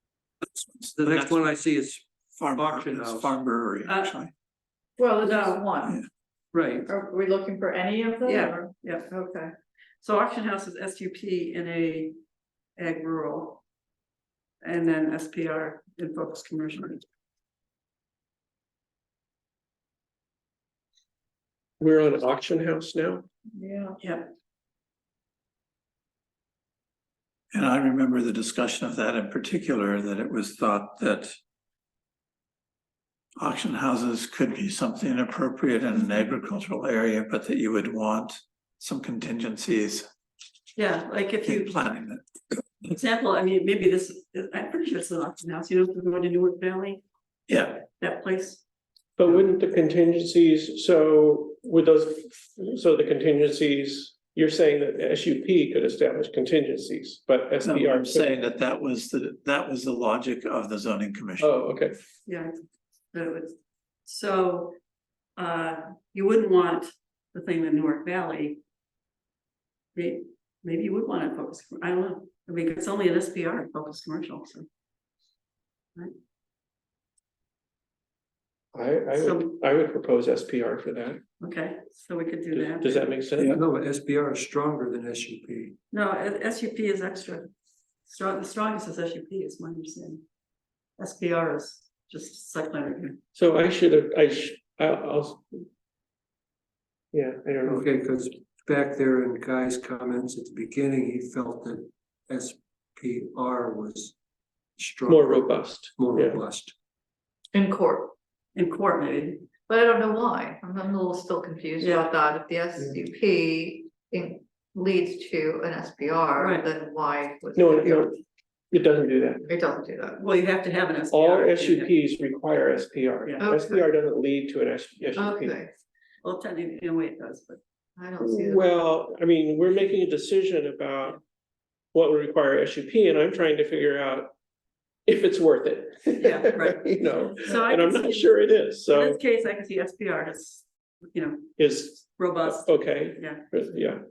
The The next next one I see is, Farm, Auction it's house. farm brewery, Uh, actually. Well, it's just one. right, Are we looking for any of them? Yeah. or- yeah, Okay. so auction house is S U P in a ag rural. And then S P R in focused commercial. We're on auction house now? Yeah. Yep, And I remember the discussion of that in particular, that it was thought that. Auction houses could be something appropriate in Mm-hmm. an agricultural area, but that you would want some contingencies yeah, like if in you, planning it. example, I mean, maybe this, I'm pretty sure it's an auction house, you know, if you're going to Newark Valley, Yeah, that place. But wouldn't the contingencies, so would those, so the contingencies, you're saying that S U P could establish contingencies, but S so B R. I'm saying that that was the, that was the logic of the zoning commission. Oh, okay, Yeah, that was, so, uh, you wouldn't want the thing in Newark Valley. May, maybe you would want to focus, I don't know, I mean, it's only an SPR, focus commercial, so. I, I would, So- I would propose S P R for that. Okay, so we could do Does- that. Does that make sense? No, but SBR is stronger than SUP. No, S U P is extra, strong, the strongest is S U P is my understanding. SPR is just site plan review. So I should have, I sh- I'll, I'll. Yeah, I don't know. Okay, because back there in Guy's comments at the beginning, he felt that SPR was More stronger, robust. more yeah. robust. In court, in court maybe, but I don't know why. I'm I'm a little still confused Yeah. about that. If the S U P in leads to an S P R, Right. then why? was No, it- no, it doesn't do that. It doesn't do that. well, you have to have an SPR. All if you S U Ps require S P R. Yeah. S P R doesn't lead to an S U P. Okay, have- Well, technically, in a way it does, but. I don't see that. Well, I mean, we're making a decision about what would require SUP, and I'm trying to figure out if it's worth it. Yeah, right. You know, So I and I'm can not see- sure it is, In so this case, I can see SPR as, you know, is, robust, Oh, okay, yeah, yeah.